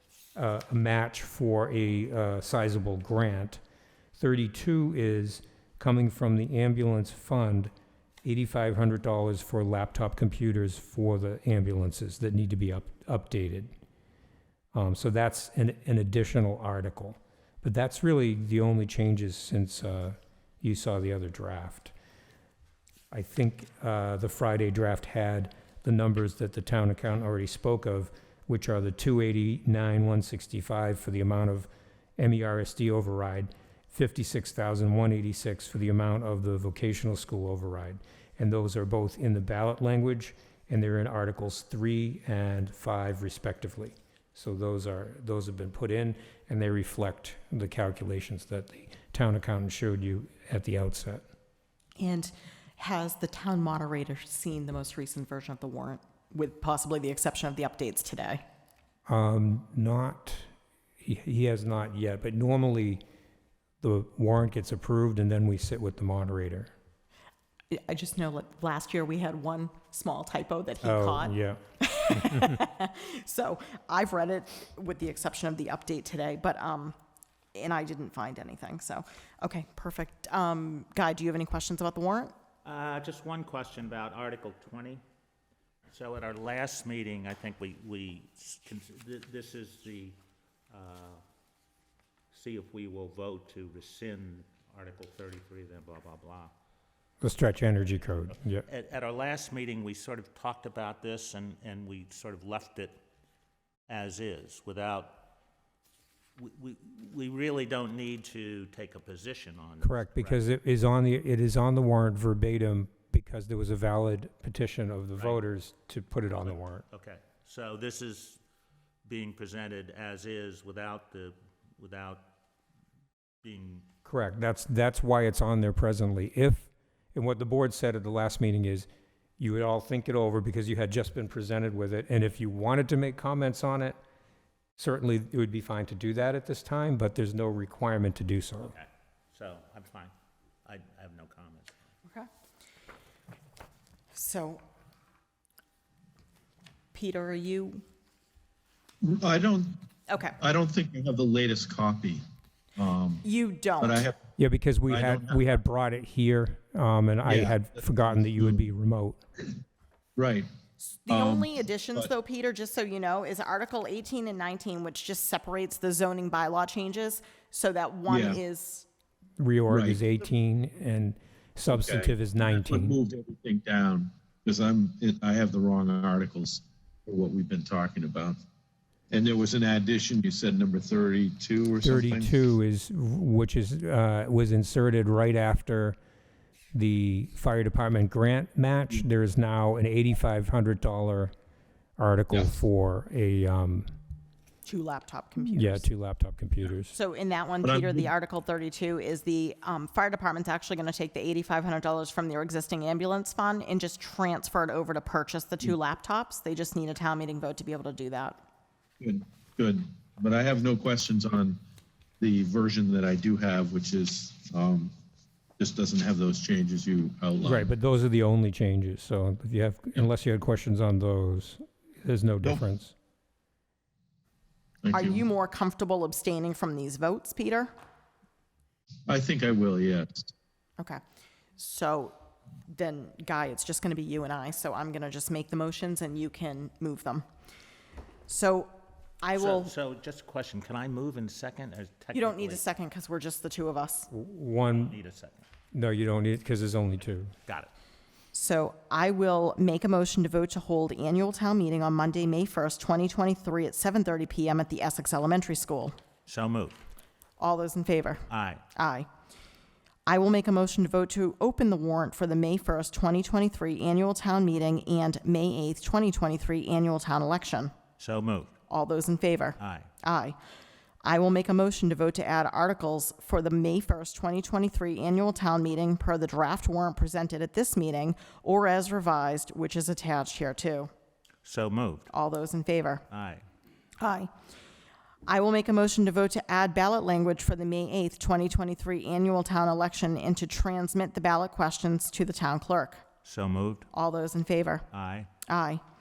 uh, a match for a uh, sizable grant. 32 is coming from the ambulance fund, $8,500 for laptop computers for the ambulances that need to be up updated. Um, So that's an an additional article. But that's really the only changes since uh, you saw the other draft. I think uh, the Friday draft had the numbers that the town accountant already spoke of, which are the 289, 165 for the amount of E MERSD override, 56,186 for the amount of the vocational school override. And those are both in the ballot language, and they're in Articles 3 and 5 respectively. So those are, those have been put in, and they reflect the calculations that the town accountant showed you at the outset. And has the town moderator seen the most recent version of the warrant, with possibly the exception of the updates today? Um, not, he, he has not yet, but normally the warrant gets approved and then we sit with the moderator. I- I just know, like, last year we had one small typo that he Oh, caught. Yeah, So I've read it with the exception of the update today, but, um, and I didn't find anything, so, okay, perfect. Um, Guy, do you have any questions about the warrant? Uh, Just one question about Article 20. So at our last meeting, I think we, we, s- con- th- this is the, uh, see if we will vote to rescind Article 33, then blah, blah, blah. the stretch energy code, yeah. At, at our last meeting, we sort of talked about this and, and we sort of left it as is without, we- we, we really don't need to take a position on this. Correct, because it is on the, it is on the warrant verbatim because there was a valid petition of the voters to put it on the warrant. Okay, so this is being presented as is without the, without being, Correct. That's, that's why it's on there presently. If, and what the board said at the last meeting is, you would all think it over because you had just been presented with it, and if you wanted to make comments on it, certainly it would be fine to do that at this time, but there's no requirement to do so. okay, so I'm fine. I I have no comments. Okay. So, Peter, are you, I don't, okay, I don't think I have the latest copy, um, you don't. but I have, Yeah, because we I had, don't we had brought it here, um, and I Yeah. had forgotten that you would be remote. right. The Um, only additions, though, Peter, just so you know, is Article 18 and 19, which just separates the zoning bylaw changes, so that one Yeah. is, Reorg Right. is 18, and substantive is I 19. moved everything down because I'm, it- I have the wrong articles for what we've been talking about. And there was an addition, you said number 32 or something? 32 is, which is, uh, was inserted right after the fire department grant match. There is now an $8,500 article for a, um, two laptop computers. yeah, two laptop computers. So in that one, But I'm- Peter, the Article 32 is the um, fire department's actually going to take the $8,500 from their existing ambulance fund and just transfer it over to purchase the two Mm. laptops. They just need a town meeting vote to be able to do that. Good, good. But I have no questions on the version that I do have, which is, um, just doesn't have those changes you outlined. Right, but those are the only changes, so if you have, unless you had questions on those, there's no difference. Thank Are you more comfortable abstaining from these votes, Peter? I think I will, yes. Okay. So then, Guy, it's just going to be you and I, so I'm going to just make the motions and you can move them. So I So, will, so just a question, can I move in second or technically? you don't need a second because we're just the two of us. One, Need a second. no, you don't need, because there's only two. Got it. So I will make a motion to vote to hold annual town meeting on Monday, May 1st, 2023 at 7:30 PM at the Essex Elementary School. So moved. All those in favor? Aye. Aye. I will make a motion to vote to open the warrant for the May 1st, 2023 annual town meeting and May 8th, 2023 annual town election. So moved. All those in favor? Aye. Aye. I will make a motion to vote to add articles for the May 1st, 2023 annual town meeting per the draft warrant presented at this meeting or as revised, which is attached here too. So moved. All those in favor? Aye. Aye. I will make a motion to vote to add ballot language for the May 8th, 2023 annual town election and to transmit the ballot questions to the town clerk. So moved. All those in favor? Aye. Aye.